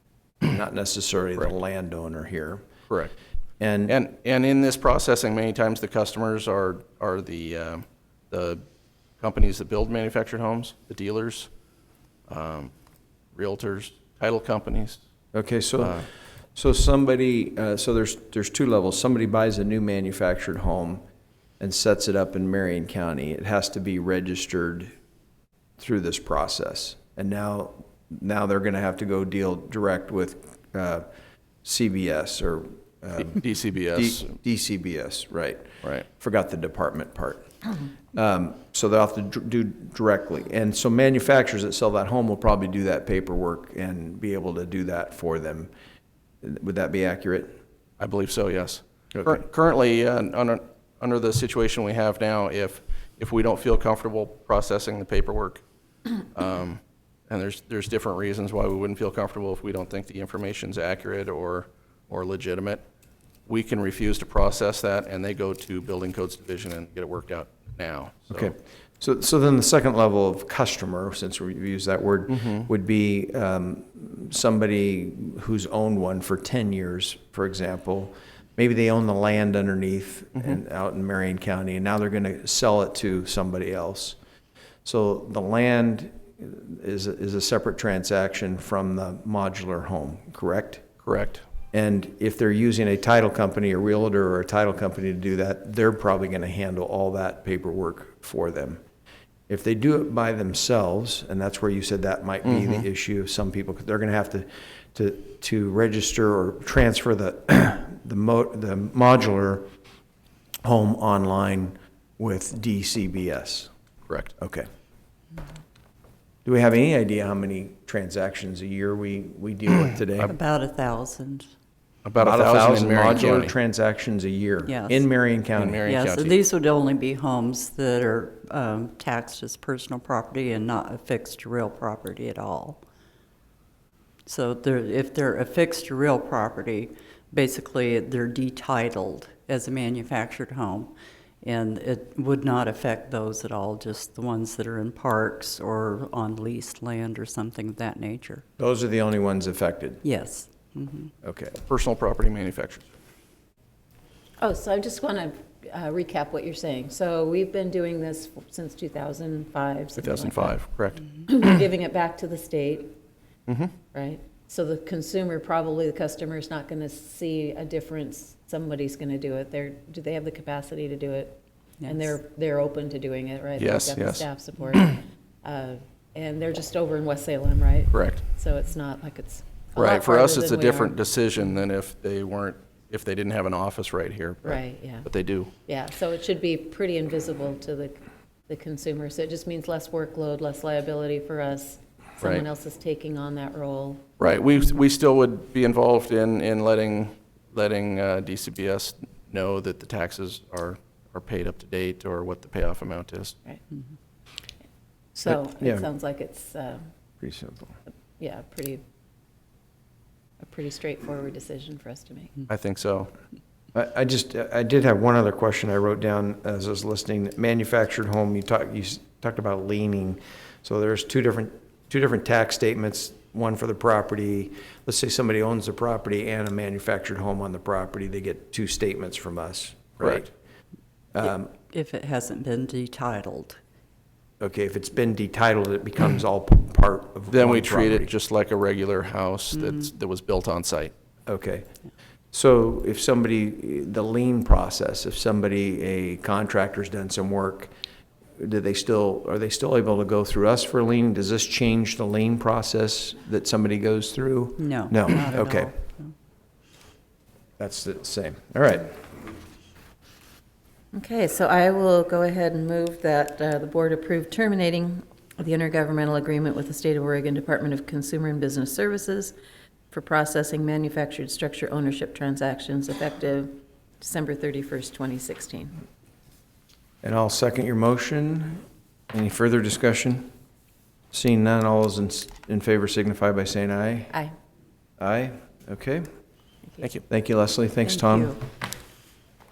not necessarily the landowner here. Correct. And And, and in this processing, many times the customers are, are the, uh, the companies that build manufactured homes, the dealers, um, realtors, title companies. Okay, so, so somebody, uh, so there's, there's two levels. Somebody buys a new manufactured home and sets it up in Marion County. It has to be registered through this process. And now, now they're gonna have to go deal direct with, uh, CBS or, uh, DCBS, D- DCBS, right. Right. Forgot the department part. Um, So they'll have to dr- do directly. And so manufacturers that sell that home will probably do that paperwork and be able to do that for them. Would that be accurate? I believe so, yes. Cur- Okay. Currently, uh, under, under the situation we have now, if, if we don't feel comfortable processing the paperwork, um, and there's, there's different reasons why we wouldn't feel comfortable if we don't think the information's accurate or, or legitimate, we can refuse to process that, and they go to Building Codes Division and get it worked out now. So Okay. So, so then the second level of customer, since we use that word, would be um, somebody who's owned one for 10 years, for example. Maybe they own the land underneath and out in Marion County, and now they're going to sell it to somebody else. So the land is, is a separate transaction from the modular home, correct? Correct. And if they're using a title company, a realtor or a title company to do that, they're probably going to handle all that paperwork for them. If they do it by themselves, and that's where you said that might be the issue of some people, 'cause they're going to have to, to, to register or transfer the, the mo, the modular home online with DCBS. Correct. Okay. Do we have any idea how many transactions a year we, we deal with today? About a thousand. About a thousand in Marion modular County. transactions a year Yes. in Marion County. Marion Yes, County. and these would only be homes that are um, taxed as personal property and not affixed to real property at all. So they're, if they're affixed to real property, basically they're detitled as a manufactured home. And it would not affect those at all, just the ones that are in parks or on leased land or something of that nature. Those are the only ones affected. Yes. Okay. Personal property manufacturers. Oh, so I just want to recap what you're saying. So we've been doing this since 2005. something like that. 2005, correct. We're Giving it back to the state, Mm-hmm. right? So the consumer, probably the customer, is not going to see a difference. Somebody's going to do it. They're, do they have the capacity to do it? And Yes. they're, they're open to doing it, right? They've Yes, got the yes. Staff support. Uh, And they're just over in West Salem, right? Correct. So it's not like it's a lot Right, for us, farther it's a than we are. different decision than if they weren't, if they didn't have an office right here. but- Right, yeah. But they do. Yeah, so it should be pretty invisible to the, the consumer. So it just means less workload, less liability for us. Someone Right. else is taking on that role. Right, we, we still would be involved in, in letting, letting uh, DCBS know that the taxes are, are paid up to date or what the payoff amount is. Mm-hmm. So yeah. it sounds like it's, uh, Pretty simple. yeah, pretty, a pretty straightforward decision for us to make. I think so. I, I just, I did have one other question I wrote down as I was listening. Manufactured home, you talked, you s- talked about leaning. So there's two different, two different tax statements, one for the property. Let's say somebody owns the property and a manufactured home on the property, they get two statements from us, right? Um, Correct. If it hasn't been detitled. Okay, if it's been detitled, it becomes all p- part of Then we one treat property. it just like a regular house Mm-hmm. that's, that was built on site. Okay. So if somebody, the lien process, if somebody, a contractor's done some work, do they still, are they still able to go through us for lien? Does this change the lien process that somebody goes through? No. No, not at okay. all. No. That's the same. All right. Okay, so I will go ahead and move that uh, the board approve terminating the intergovernmental agreement with the State of Oregon Department of Consumer and Business Services for processing manufactured structure ownership transactions effective December 31st, 2016. And I'll second your motion. Any further discussion? Seeing none, all those in, in favor signify by saying aye. Aye. Aye? Okay. Thank you. Thank you, Leslie. Thanks, Thank Tom. you.